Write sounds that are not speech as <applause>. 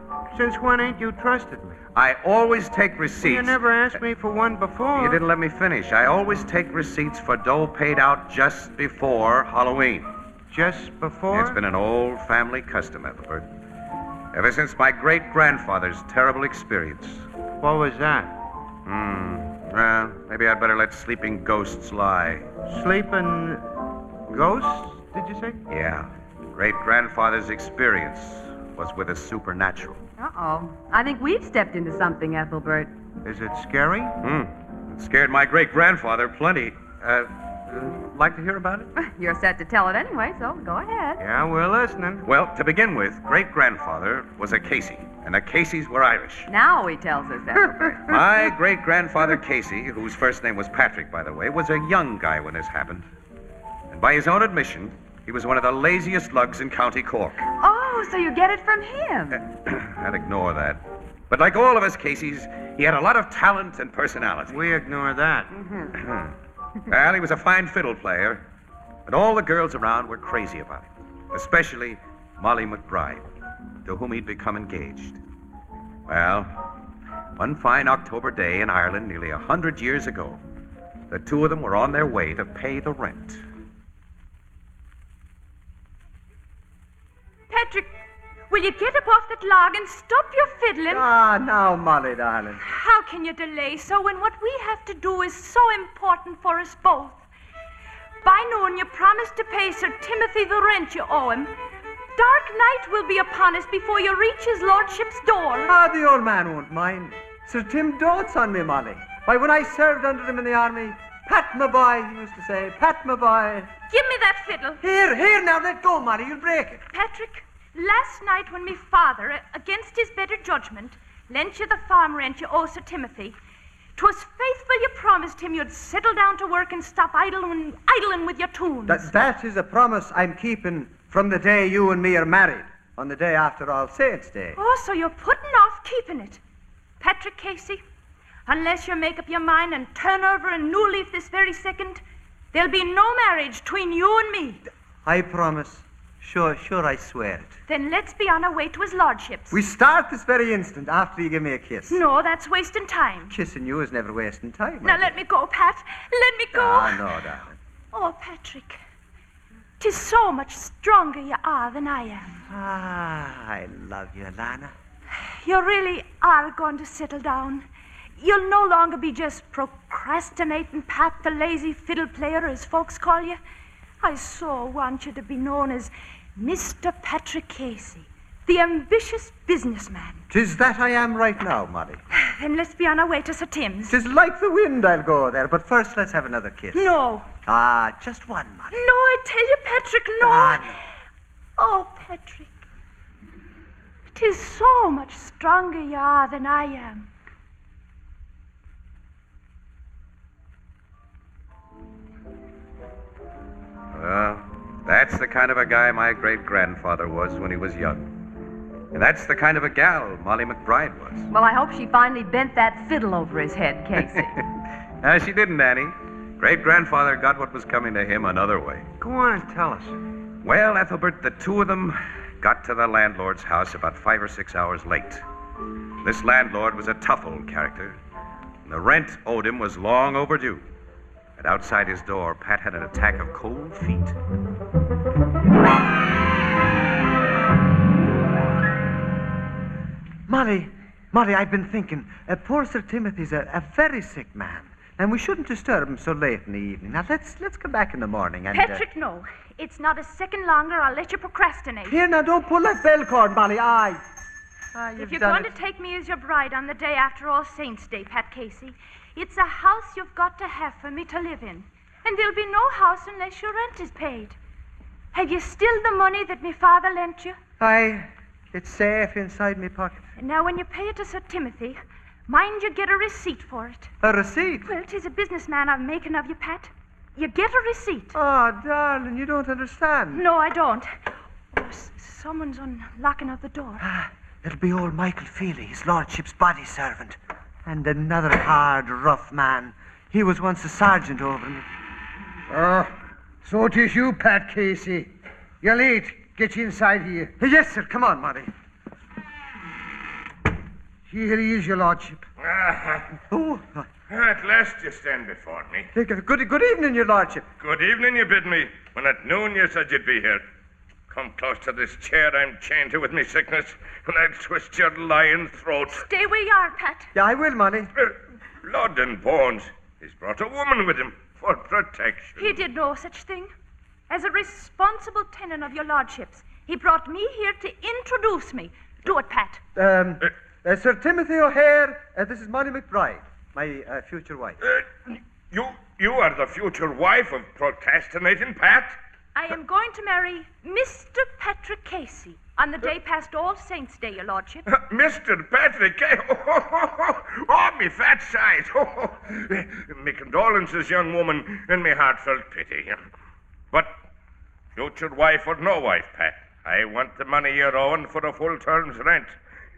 Since when ain't you trusted me? I always take receipts. You never asked me for one before. You didn't let me finish. I always take receipts for dough paid out just before Halloween. Just before? It's been an old family custom, Ethelbert. Ever since my great grandfather's terrible experience. What was that? Hmm. Well, maybe I'd better let sleeping ghosts lie. Sleeping ghosts, did you say? Yeah. Great grandfather's experience was with a supernatural. Uh oh. I think we've stepped into something, Ethelbert. <laughs> Is it scary? Hmm. It scared my great grandfather plenty. Uh, uh, like to hear about it? You're set to tell it anyway, so go ahead. Yeah, we're listening. Well, to begin with, great grandfather was a Casey, and the Caseys were Irish. Now he tells us, <laughs> <laughs> Ethelbert. My great grandfather Casey, whose first name was Patrick, by the way, was a young guy when this happened. And by his own admission, he was one of the laziest lugs in County Cork. oh, so you get it from him. I'd ignore that. But like all of us Caseys, he had a lot of talent and personality. We ignore that. Hmm. Well, he was a fine fiddle player, but all the girls around were crazy about him, especially Molly McBride, to whom he'd become engaged. Well, one fine October day in Ireland nearly a hundred years ago, the two of them were on their way to pay the rent. Patrick, will you get up off that log and stop your fiddling? Ah, now, Molly, darling. How can you delay so when what we have to do is so important for us both? By noon, you promised to pay Sir Timothy the rent you owe him. Dark night will be upon us before you reach his lordship's door. Ah, the old man won't mind. Sir Tim dotes on me, Molly. Why, when I served under him in the army, pat my boy, he used to say, pat my boy. Give me that fiddle. Here, here now, let go, Molly, you'll break it. Patrick, last night when me father, a- against his better judgment, lent you the farm rent you owe Sir Timothy, 'twas faithful you promised him you'd settle down to work and stop idling, idling with your tunes. That, that is a promise I'm keeping from the day you and me are married, on the day after All Saints' Day. Oh, so you're putting off keeping it. Patrick Casey, unless you make up your mind and turn over a new leaf this very second, there'll be no marriage between you and me. I promise. Sure, sure, I swear it. Then let's be on our way to his lordship's. We start this very instant after you give me a kiss. No, that's wasting time. Kissing you is never wasting time. Now let me go, Pat. Let me go. Ah, no, darling. Oh, Patrick. Tis so much stronger you are than I am. Ah, I love you, Lana. You really are going to settle down. You'll no longer be just procrastinating Pat the lazy fiddle player, as folks call you. I so want you to be known as Mr. Patrick Casey, the ambitious businessman. Tis that I am right now, Molly. Then let's be on our way to Sir Tim's. Tis like the wind I'll go there, but first let's have another kiss. No, Ah, just one, Molly. no, I tell you, Patrick, no. Ah, no. Oh, Patrick. Tis so much stronger you are than I am. Well, that's the kind of a guy my great grandfather was when he was young. And that's the kind of a gal Molly McBride was. Well, I hope she finally bent that fiddle over his head, <laughs> Casey. now, she didn't, Annie. Great grandfather got what was coming to him another way. Go on and tell us. Well, Ethelbert, the two of them got to the landlord's house about five or six hours late. This landlord was a tough old character, and the rent owed him was long overdue. And outside his door, Pat had an attack of cold feet. Molly, Molly, I've been thinking. Uh, poor Sir Timothy's a, a very sick man, and we shouldn't disturb him so late in the evening. Now let's let's come back in the morning and. uh, Patrick, no. It's not a second longer. I'll let you procrastinate. here now, don't pull that bell cord, Molly. Aye. Ah, you've If you're done going it. to take me as your bride on the day after All Saints' Day, Pat Casey, it's a house you've got to have for me to live in. And there'll be no house unless your rent is paid. Have you still the money that me father lent you? Aye, it's safe inside me pocket. And now, when you pay it to Sir Timothy, mind you get a receipt for it. A receipt. Well, 'tis a businessman I'm making of you, Pat. You get a receipt. Ah, darling, you don't understand. No, I don't. Oh, s- someone's unlocking of the door. Ah, it'll be old Michael Feely, his lordship's body servant, and another hard, rough man. He was once a sergeant over me. Oh, so it is you, Pat Casey. You're late. Get you inside here. Yes, sir. Come on, Molly. Here he is, your lordship. Oh, uh, Ah, At last you stand before me. good, good evening, your lordship. Good evening, you bid me. When at noon you said you'd be here. Come close to this chair I'm chained to with me sickness, and I'll twist your lion throat. Stay where you are, Pat. Yeah, I will, Molly. Uh, Blood and bones. He's brought a woman with him for protection. He did no such thing. As a responsible tenant of your lordships, he brought me here to introduce me. Do it, Pat. Um, uh, Sir Timothy O'Hare, uh, this is Molly McBride, my uh, future wife. Uh, you, you are the future wife of procrastinating Pat? I am going to marry Mr. Patrick Casey on the day past All Saints' Day, your lordship. <laughs> Mr. Patrick, <laughs> eh? oh, oh, oh, oh, oh, me fat size. <laughs> Oh, oh. Me condolences, young woman, and me heartfelt pity. But future wife or no wife, Pat, I want the money you're owing for a full term's rent.